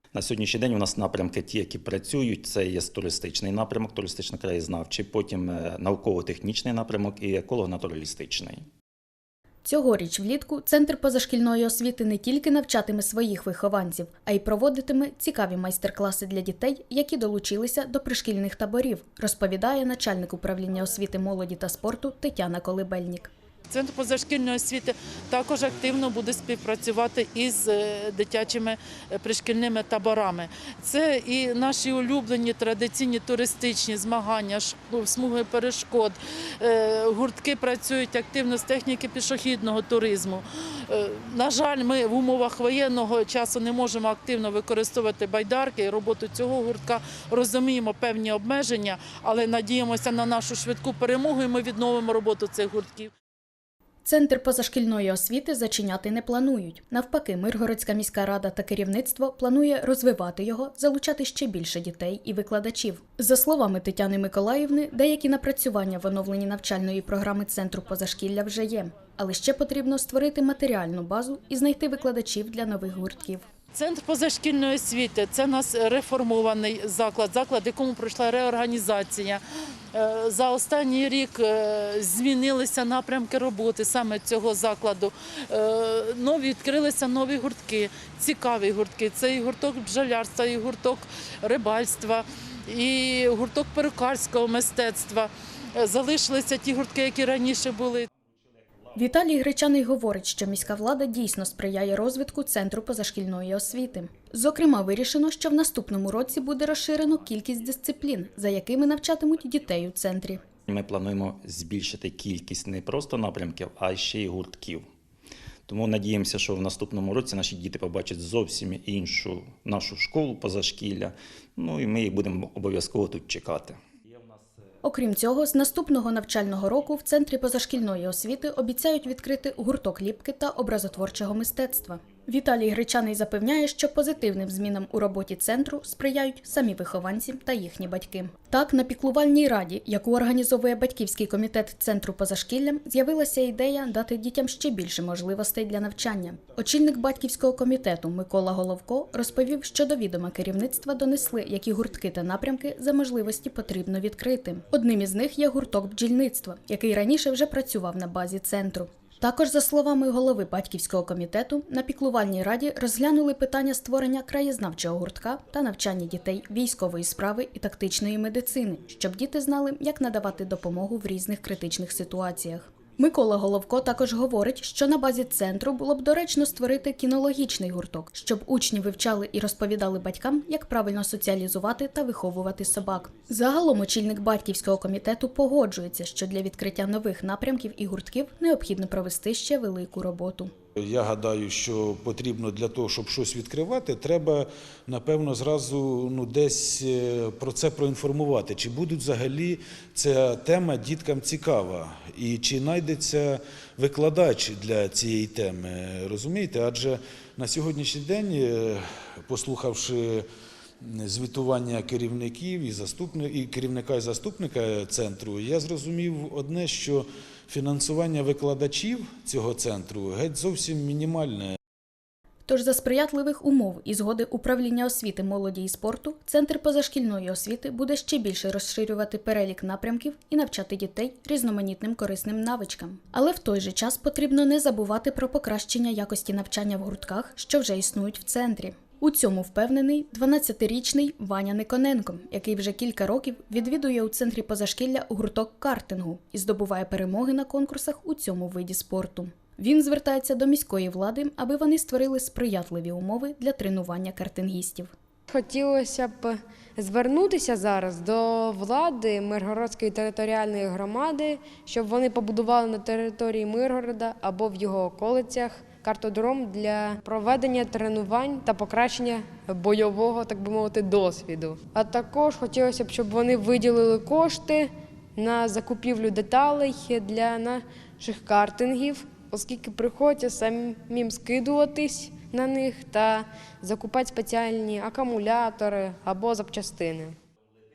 На сьогоднішній день у нас напрямки, ті, які працюють, це є туристичний напрямок, туристично-краєзнавчий, потім е, науково-технічний напрямок і еколого-натуралістичний. Цьогоріч влітку центр позашкільної освіти не тільки навчатиме своїх вихованців, а й проводитиме цікаві майстер-класи для дітей, які долучилися до пришкільних таборів, розповідає начальник управління освіти молоді та спорту Тетяна Колибельнік. Центр позашкільної освіти також активно буде співпрацювати із е, дитячими е, пришкільними таборами. Це і наші улюблені традиційні туристичні змагання, смуги перешкод. Е, Гуртки працюють активно з техніки пішохідного туризму. На жаль, ми в умовах воєнного часу не можемо активно використовувати байдарки. і Роботу цього гуртка розуміємо певні обмеження, але надіємося на нашу швидку перемогу, і ми відновимо роботу цих гуртків. Центр позашкільної освіти зачиняти не планують. Навпаки, Миргородська міська рада та керівництво планує розвивати його, залучати ще більше дітей і викладачів. За словами Тетяни Миколаївни, деякі напрацювання в оновленні навчальної програми центру позашкілля вже є, але ще потрібно створити матеріальну базу і знайти викладачів для нових гуртків. Центр позашкільної освіти це у нас реформований заклад, заклад, якому пройшла реорганізація. Е, За останній рік е, змінилися напрямки роботи саме цього закладу. Е, Нові відкрилися нові гуртки, цікаві гуртки. Це і гурток бджолярства, і гурток рибальства, і гурток перукарського мистецтва. Залишилися ті гуртки, які раніше були. Віталій Гречаний говорить, що міська влада дійсно сприяє розвитку центру позашкільної освіти. Зокрема, вирішено, що в наступному році буде розширено кількість дисциплін, за якими навчатимуть дітей у центрі. Ми плануємо збільшити кількість не просто напрямків, а ще й гуртків. Тому надіємося, що в наступному році наші діти побачать зовсім іншу нашу школу позашкілля. Ну і ми їх будемо обов'язково тут чекати. Окрім цього, з наступного навчального року в центрі позашкільної освіти обіцяють відкрити гурток ліпки та образотворчого мистецтва. Віталій Гречаний запевняє, що позитивним змінам у роботі центру сприяють самі вихованці та їхні батьки. Так, на піклувальній раді, яку організовує батьківський комітет центру позашкіллям, з'явилася ідея дати дітям ще більше можливостей для навчання. Очільник батьківського комітету Микола Головко розповів, що до відома керівництва донесли, які гуртки та напрямки за можливості потрібно відкрити. Одним із них є гурток бджільництва, який раніше вже працював на базі центру. Також, за словами голови батьківського комітету, на піклувальній раді розглянули питання створення краєзнавчого гуртка та навчання дітей військової справи і тактичної медицини, щоб діти знали, як надавати допомогу в різних критичних ситуаціях. Микола Головко також говорить, що на базі центру було б доречно створити кінологічний гурток, щоб учні вивчали і розповідали батькам, як правильно соціалізувати та виховувати собак. Загалом очільник батьківського комітету погоджується, що для відкриття нових напрямків і гуртків необхідно провести ще велику роботу. Я гадаю, що потрібно для того, щоб щось відкривати, треба напевно зразу ну десь е, про це проінформувати. Чи будуть взагалі ця тема діткам цікава, і чи знайдеться викладач для цієї теми? Розумієте? Адже на сьогоднішній день, е, послухавши звітування керівників і заступни, і керівника і заступника центру, я зрозумів одне, що фінансування викладачів цього центру геть зовсім мінімальне. Тож за сприятливих умов і згоди управління освіти, молоді і спорту, центр позашкільної освіти буде ще більше розширювати перелік напрямків і навчати дітей різноманітним корисним навичкам. Але в той же час потрібно не забувати про покращення якості навчання в гуртках, що вже існують в центрі. У цьому впевнений 12-річний Ваня Никоненко, який вже кілька років відвідує у центрі позашкілля гурток картингу і здобуває перемоги на конкурсах у цьому виді спорту. Він звертається до міської влади, аби вони створили сприятливі умови для тренування картингістів. Хотілося б звернутися зараз до влади Миргородської територіальної громади, щоб вони побудували на території Миргорода або в його околицях картодром для проведення тренувань та покращення бойового, так би мовити, досвіду. А також хотілося б, щоб вони виділили кошти на закупівлю деталей для наших картингів, оскільки приходиться самим скидуватись на них та закупати спеціальні акумулятори або запчастини.